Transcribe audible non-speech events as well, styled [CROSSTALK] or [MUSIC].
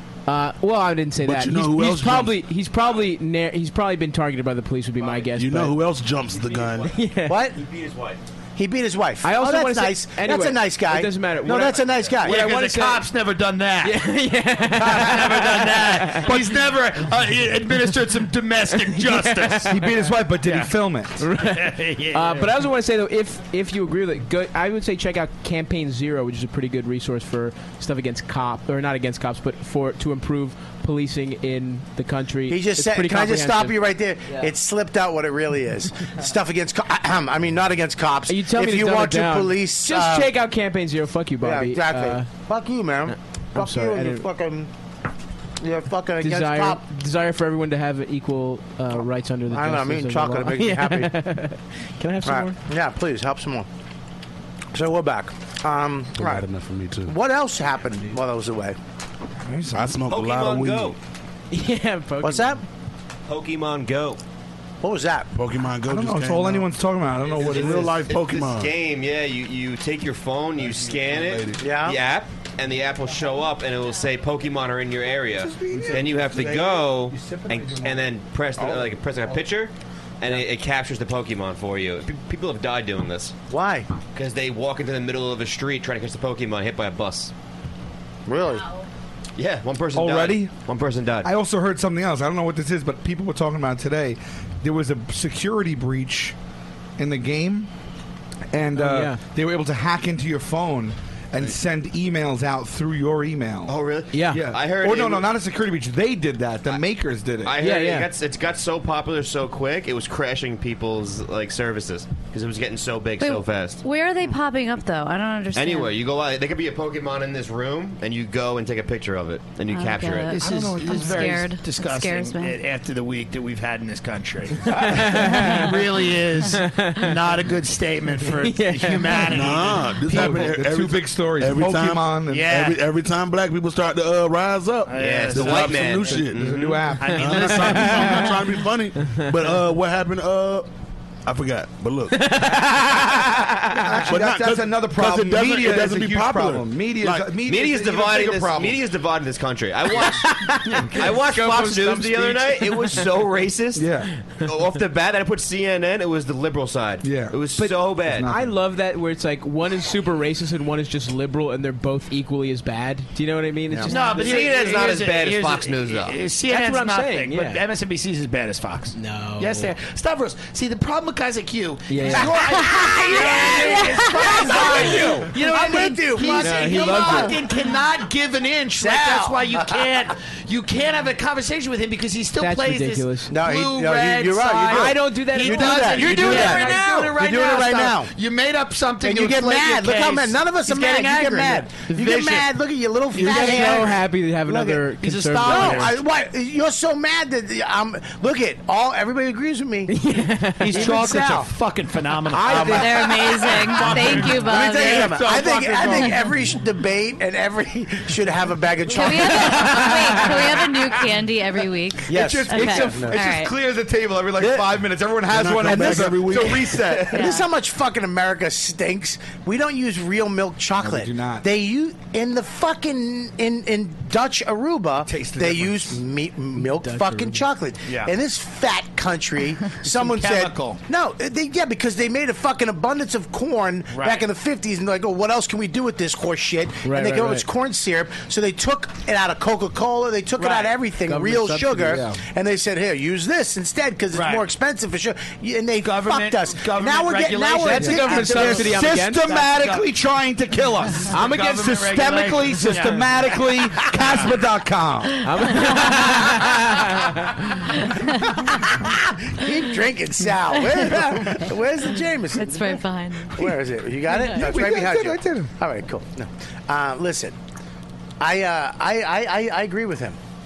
Uh, well, I didn't say But that. you know he's, who he's else probably he's probably nar- he's probably been targeted by the police. Would be my guess. You know but- who else jumps the [LAUGHS] gun? What? beat his wife. He beat his wife. I also oh, that's wanna say- nice. that's anyway, a nice guy. it doesn't [LAUGHS] matter. No, What I- that's a nice guy. what I Yeah, wanna because the say- cops never done [LAUGHS] that. Cops never done that. He's never uh, he administered some [LAUGHS] domestic justice. he beat his wife, but did he film [LAUGHS] it? Uh, but I also want to say though, if if you agree with it, go, I would say check out Campaign Zero, which is a pretty good resource for stuff against cops or not against cops, but for to improve policing in the country. He just It's said, pretty "Can I just stop comprehensive. you right there?" Yeah. It slipped out what it really [LAUGHS] is. Stuff against, co- ahem, I mean, not against cops. You tell if me to you dumb want it to down. police, Just uh, check out Campaign Zero. Fuck you, Yeah, Bobby. exactly. Uh, Fuck you, man. Fuck sorry, you, I and you didn't- fucking, you're fucking against desire cop. desire for everyone to have equal uh, rights under the. I don't know. I'm justice eating of the chocolate. It law. makes me happy. [LAUGHS] Can I have some All more? right. Yeah, please help some more. So we're back. Um, right. enough for me too. What else happened while I was away? I smoked a lot of weed. [LAUGHS] Yeah, What's that? Pokemon Go. What was that? Pokemon Go. I don't just know. It's came all out. anyone's talking about. I don't know what it is. Real life Pokemon. This game, yeah. You, you take your phone, you scan it, yeah. the app, and the app will show up and it will say Pokemon are in your Oh. area. Then you have to go and, and then press the, like press a picture. and it, it captures the Pokemon for you. Pe- people have died doing this. Why? Because they walk into the middle of a street trying to catch the Pokemon, hit by a bus. Really? Yeah, one person died. Already? One person died. I also heard something else. I don't know what this is, but people were talking about it today. There was a security breach in the game, and uh, Oh, yeah. they were able to hack into your phone. And send emails out through your email. Oh, really? Yeah. yeah. I heard Or no, it no, was- not a security breach. They did that. The makers did it. I heard it, got, it got so popular so quick, it was crashing people's like services because it was getting so big Wait, so fast. Where are they popping up though? I don't understand. Anyway, you go out. There could be a Pokemon in this room, and you go and take a picture of it, and you I don't capture get it. it. This I don't is, know what this I'm is very scared. s- It disgusting scares me. that after the week that we've had in this [LAUGHS] country. it really is not a good statement [LAUGHS] for humanity. Nah, this People- happened e- every, stories. Every Pokemon time, and- Yeah. every, every time black people start to uh, rise up. Yeah, it's there's the white some man. New shit. There's a Mm-hmm. new app. I mean, I'm, not trying, I'm not trying to be [LAUGHS] funny, but uh, what happened? Uh, I forgot. But look, [LAUGHS] Actually, But [LAUGHS] that's, not- that's 'cause- another 'cause problem. it doesn't- media it doesn't is a be huge popular. problem. Media, Like, is, media media's is an even divided. bigger This, problem. Media's divided this country. [LAUGHS] I watched. I watched Go Fox for News some the other speech. night. It [LAUGHS] was so racist. Yeah. Off the bat, I put CNN. It was the liberal side. Yeah. It was so bad. I love that where it's like one is super racist and one is just liberal and they're both equally as bad. Do you know what I mean? It's just no, but CNN's here's a- here's eh, a- CNN's That's what I'm nothing, saying. Yeah. but MSNBC is as bad as Fox. No. Yes, they are. Stavros, see, the problem with guys like you Yeah. is you're- [LAUGHS] It's Fox. I'm with you. You know what I'm I mean? with you. He's, Yeah, he he loves it. fucking cannot give an inch. Like, Sal. that's why [LAUGHS] you can't you can't have a conversation with him because he still That's plays ridiculous. this No, he- blue no, you- red you're right, you side. do. I don't do that He at all. does You do it. that. You're You doing do it that. right now. You're doing it right You're doing it right now, now. Sal. You made up something. And to you get inflate your mad. Look how case. mad. None of us are He's mad. getting You get angry. mad. He's You get vicious. mad. Look at your little You're fat just ass. so happy to have Look another at- He's a conservative star. No, here. I, what? You're so mad that I'm. Look at all. Everybody agrees with [LAUGHS] me. These These chocolates are fucking phenomenal. I think- They're [LAUGHS] amazing. Thank you, Let me Bobby. tell you something. I think Fucking I think wrong. every sh- debate and every [LAUGHS] should have a bag of chocolate. Can we have a new candy every week? Yes. It's just, it's just, No. it's just All right. clears the table every like five minutes. Everyone has one. And and this- it's a- It's a reset. And [LAUGHS] This is how much fucking America stinks. We don't use real milk chocolate. No, we do not. They use in the fucking in in Dutch Aruba. they use me, milk fucking chocolate. Yeah. In this fat [LAUGHS] country, someone chemical. said no. They, yeah, because they made a fucking abundance of corn Right. back in the fifties, and they're like, oh, what else can we do with this horse shit? Right, and they right, go, right. it's corn syrup. So they took it out of Coca Cola. They took it out of Right. everything, Government real subsidy, sugar, yeah. and they said, here, use this instead because it's more expensive for sure. And they fucked us. now we're getting now we're That's a addicted government to this. subsidy. I'm against. Systematically trying to kill us. I'm against Systemically, government regulation. systematically, Casper.com. [LAUGHS] Keep drinking, Sal. Where- [LAUGHS] where's the Jameson? It's right behind. Where is it? You got it? No, it's we right did- behind I did, you. I did. All right, cool. No. Uh, listen, I, uh, I, I, I, I agree with him.